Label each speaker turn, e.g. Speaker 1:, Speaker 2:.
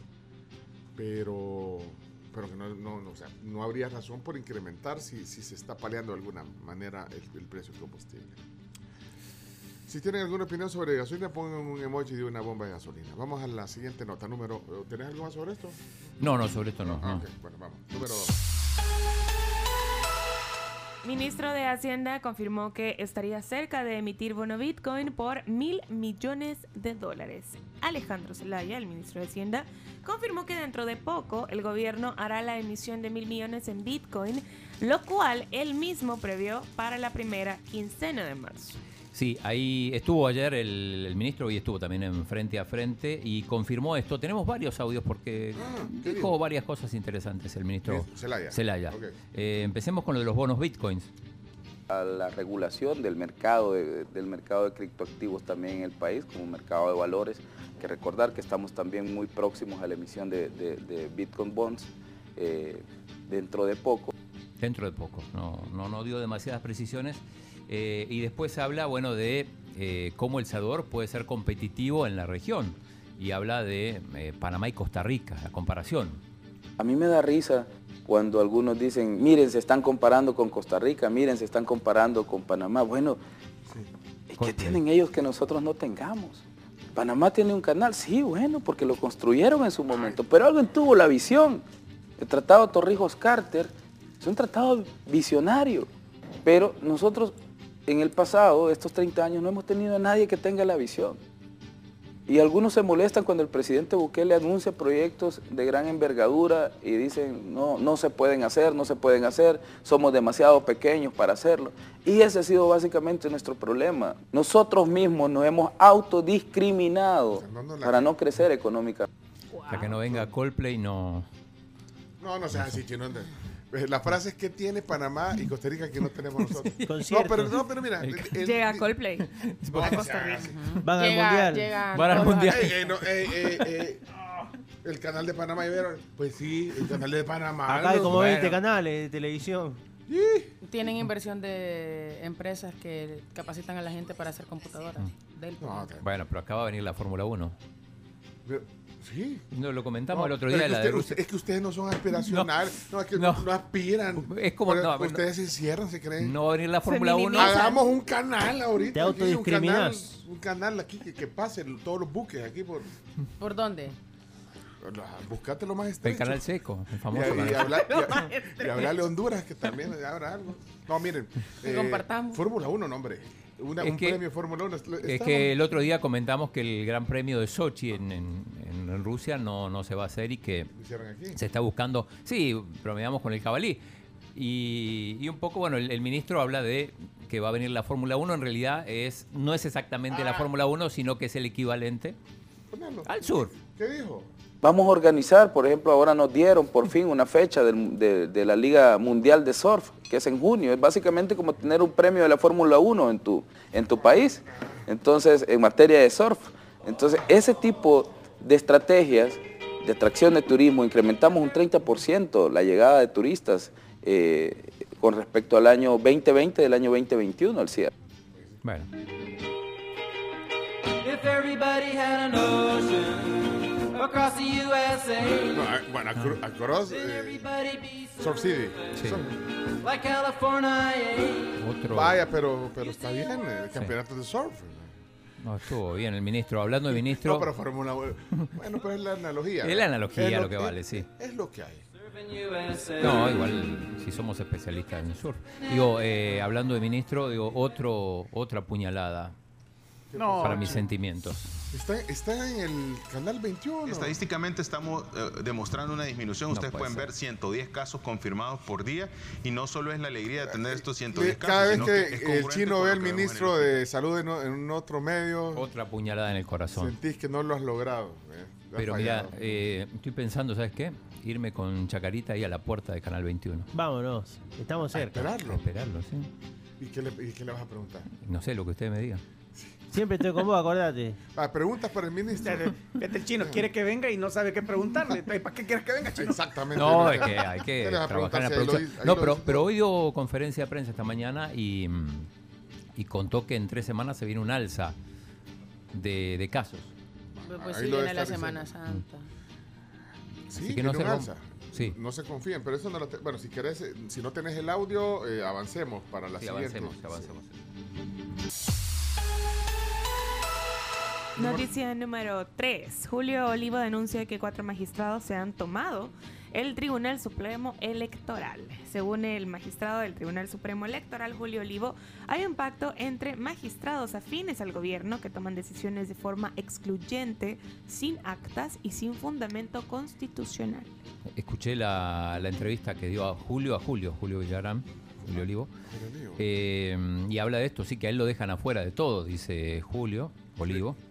Speaker 1: Pero, pero que no, no, no, o sea, no habría razón por incrementar si, si se está paliando de alguna manera el, el precio del combustible. Si tienen alguna opinión sobre gasolina, pongan un emoji de una bomba de gasolina. Vamos a la siguiente nota. Número, ¿Tenés algo más sobre esto?
Speaker 2: No, no, sobre esto no.
Speaker 1: Ah,
Speaker 2: no.
Speaker 1: ok, bueno, vamos. Número dos.
Speaker 3: Ministro de Hacienda confirmó que estaría cerca de emitir bono Bitcoin por mil millones de dólares. Alejandro Zelaya, el ministro de Hacienda, confirmó que dentro de poco el gobierno hará la emisión de mil millones en Bitcoin, lo cual él mismo previó para la primera quincena de marzo.
Speaker 2: Sí, ahí estuvo ayer el, el ministro y estuvo también en frente a frente y confirmó esto. Tenemos varios audios porque
Speaker 1: Ah, ¿qué
Speaker 2: dijo varias cosas interesantes el ministro.
Speaker 1: Zelaya. Ok.
Speaker 2: Eh, empecemos con lo de los bonos bitcoins.
Speaker 4: a la regulación del mercado de, del mercado de criptoactivos también en el país como mercado de valores. Hay que recordar que estamos también muy próximos a la emisión de, de- de Bitcoin Bonds eh, dentro de poco.
Speaker 2: Dentro de poco, no, no, no dio demasiadas precisiones. Eh, y después habla, bueno, de eh, cómo El Salvador puede ser competitivo en la región. Y habla de eh, Panamá y Costa Rica, la comparación.
Speaker 4: A mí me da risa cuando algunos dicen, miren, se están comparando con Costa Rica, miren, se están comparando con Panamá. Bueno, ¿y ¿qué tienen ellos que nosotros no tengamos? Panamá tiene un canal, sí, bueno, porque lo construyeron en su momento, pero alguien tuvo la visión. El Tratado Torrijos-Carter es un tratado visionario, pero nosotros en el pasado, estos 30 años, no hemos tenido a nadie que tenga la visión. Y algunos se molestan cuando el presidente Bukele anuncia proyectos de gran envergadura y dicen, no, no se pueden hacer, no se pueden hacer, somos demasiado pequeños para hacerlo. Y ese ha sido básicamente nuestro problema. Nosotros mismos nos hemos autodiscriminado para no crecer económicamente.
Speaker 2: Para que no venga Coldplay, no.
Speaker 1: No, no seas así, chino. Eh, La frase es que tiene Panamá y Costa Rica que no tenemos nosotros. no, pero, no, pero mira. el- el-
Speaker 3: Llega Coldplay.
Speaker 1: No,
Speaker 3: a Costa Rica.
Speaker 5: Van al
Speaker 6: Llega-
Speaker 5: mundial.
Speaker 6: llegan
Speaker 2: Van al mundial.
Speaker 1: Ey, ey, no, ey, ey, ey. El canal de Panamá, ¿y vieron? Pues sí, el canal de Panamá.
Speaker 5: Acá hay como
Speaker 1: bueno.
Speaker 5: 20 canales de televisión.
Speaker 6: Tienen inversión de empresas que capacitan a la gente para hacer computadoras. Del-
Speaker 1: No,
Speaker 2: Bueno, pero acaba de venir la Fórmula 1.
Speaker 1: pero- sí.
Speaker 2: No, lo comentamos
Speaker 1: No,
Speaker 2: el otro día.
Speaker 1: es,
Speaker 2: la
Speaker 1: que
Speaker 2: de
Speaker 1: usted-
Speaker 2: Rusia.
Speaker 1: usted- es que ustedes no son aspiracionales. No, es que
Speaker 2: No.
Speaker 1: no, aspiran.
Speaker 2: Es como-
Speaker 1: Pero
Speaker 2: no,
Speaker 1: ustedes se encierran, se creen.
Speaker 2: No va a venir la Fórmula 1.
Speaker 3: minimiza.
Speaker 1: Hagamos un canal ahorita.
Speaker 5: Te
Speaker 1: aquí, un canal, un canal aquí que, que pase todos los buques aquí por.
Speaker 6: ¿Por dónde?
Speaker 1: Buscate lo más
Speaker 2: El
Speaker 1: estrecho.
Speaker 2: canal seco, el
Speaker 1: Y,
Speaker 2: famoso
Speaker 1: y,
Speaker 2: canal.
Speaker 1: hablar, y, y hablarle a Honduras, que también habrá algo. No, miren.
Speaker 6: Que compartamos.
Speaker 1: Fórmula 1, no, hombre. Una,
Speaker 2: Es
Speaker 1: un
Speaker 2: que-
Speaker 1: premio Fórmula 1.
Speaker 2: Es que el otro día comentamos que el Gran Premio de Sochi en, en- Rusia no, no se va a hacer y que se está buscando, sí, bromeamos con el cabalí. Y, y un poco, bueno, el, el ministro habla de que va a venir la Fórmula 1, en realidad es no es exactamente la
Speaker 1: Ah.
Speaker 2: Fórmula 1, sino que es el equivalente
Speaker 1: Ponelo.
Speaker 2: al sur.
Speaker 1: ¿Qué dijo?
Speaker 4: Vamos a organizar, por ejemplo, ahora nos dieron por fin una fecha de, de la Liga Mundial de Surf, que es en junio. Es básicamente como tener un premio de la Fórmula 1 en tu, en tu país. Entonces, en materia de surf. Entonces, ese tipo de estrategias de atracción de turismo, incrementamos un 30% la llegada de turistas eh, con respecto al año 2020 del año 2021 al cierre.
Speaker 2: Bueno,
Speaker 7: If everybody had an ocean across the USA,
Speaker 1: No, a- bueno, acro- across eh,
Speaker 7: everybody be
Speaker 1: Surf City.
Speaker 2: Sí.
Speaker 7: Like California.
Speaker 2: otro...
Speaker 1: Vaya, pero, pero está bien. El campeonato de surf.
Speaker 2: No, estuvo bien el ministro. Hablando de ministro,
Speaker 1: No, pero Fórmula 1. Bueno, pues es la analogía.
Speaker 2: es la analogía
Speaker 1: Es
Speaker 2: lo que
Speaker 1: es-
Speaker 2: vale, sí.
Speaker 1: Es lo que hay.
Speaker 2: No, igual si somos especialistas en el sur. Digo, eh, hablando de ministro, digo, otro, otra puñalada
Speaker 8: No,
Speaker 2: para mis sentimientos.
Speaker 1: Está, está en el canal 21.
Speaker 9: Estadísticamente estamos eh, demostrando una disminución.
Speaker 2: No
Speaker 9: Ustedes
Speaker 2: puede
Speaker 9: pueden
Speaker 2: ser.
Speaker 9: ver 110 casos confirmados por día y no solo es la alegría de tener estos
Speaker 1: Le-
Speaker 9: 110 casos.
Speaker 1: Cada vez
Speaker 9: sino
Speaker 1: que,
Speaker 9: es
Speaker 1: el chino ve al ministro de salud en, un otro medio,
Speaker 2: Otra puñalada en el corazón.
Speaker 1: sentís que no lo has logrado. eh, has
Speaker 2: Pero mira, eh, estoy pensando, ¿sabes qué? Irme con Chacarita ahí a la puerta de Canal 21.
Speaker 5: Vámonos, estamos cerca.
Speaker 2: A
Speaker 1: esperarlo.
Speaker 2: esperarlo, sí.
Speaker 1: ¿Y qué, le, y qué le vas a preguntar?
Speaker 2: No sé lo que ustedes me digan.
Speaker 5: Siempre estoy con vos, acordate.
Speaker 1: Ah, preguntas para el ministro.
Speaker 8: Vete el chino, quiere que venga y no sabe qué preguntarle. ¿Para qué quieres que venga, chino?
Speaker 1: Exactamente.
Speaker 2: No, es que hay que
Speaker 1: ¿Qué le vas a
Speaker 2: trabajar en la
Speaker 1: ahí lo
Speaker 2: producción.
Speaker 1: ahí
Speaker 2: No, pero, pero hoy dio conferencia de prensa esta mañana y, mm, y contó que en tres semanas se viene un alza de, de casos.
Speaker 6: Pues,
Speaker 1: Ahí
Speaker 6: sí,
Speaker 1: lo
Speaker 6: viene la. Semana Santa.
Speaker 1: Sí,
Speaker 2: Así que no se
Speaker 1: un alza.
Speaker 2: Sí.
Speaker 1: No se confíen, pero eso no lo te- Bueno, si querés, eh, si no tenés el audio, eh, avancemos para la
Speaker 2: Sí,
Speaker 1: siguiente.
Speaker 2: avancemos, avancemos.
Speaker 3: Noticia número 3. Julio Olivo denuncia que cuatro magistrados se han tomado el Tribunal Supremo Electoral. Según el magistrado del Tribunal Supremo Electoral, Julio Olivo, hay un pacto entre magistrados afines al gobierno que toman decisiones de forma excluyente, sin actas y sin fundamento constitucional.
Speaker 2: Escuché la, la entrevista que dio a Julio, a Julio, Julio Villarán, Julio Olivo, eh, y habla de esto, sí, que a él lo dejan afuera de todo, dice Julio Olivo.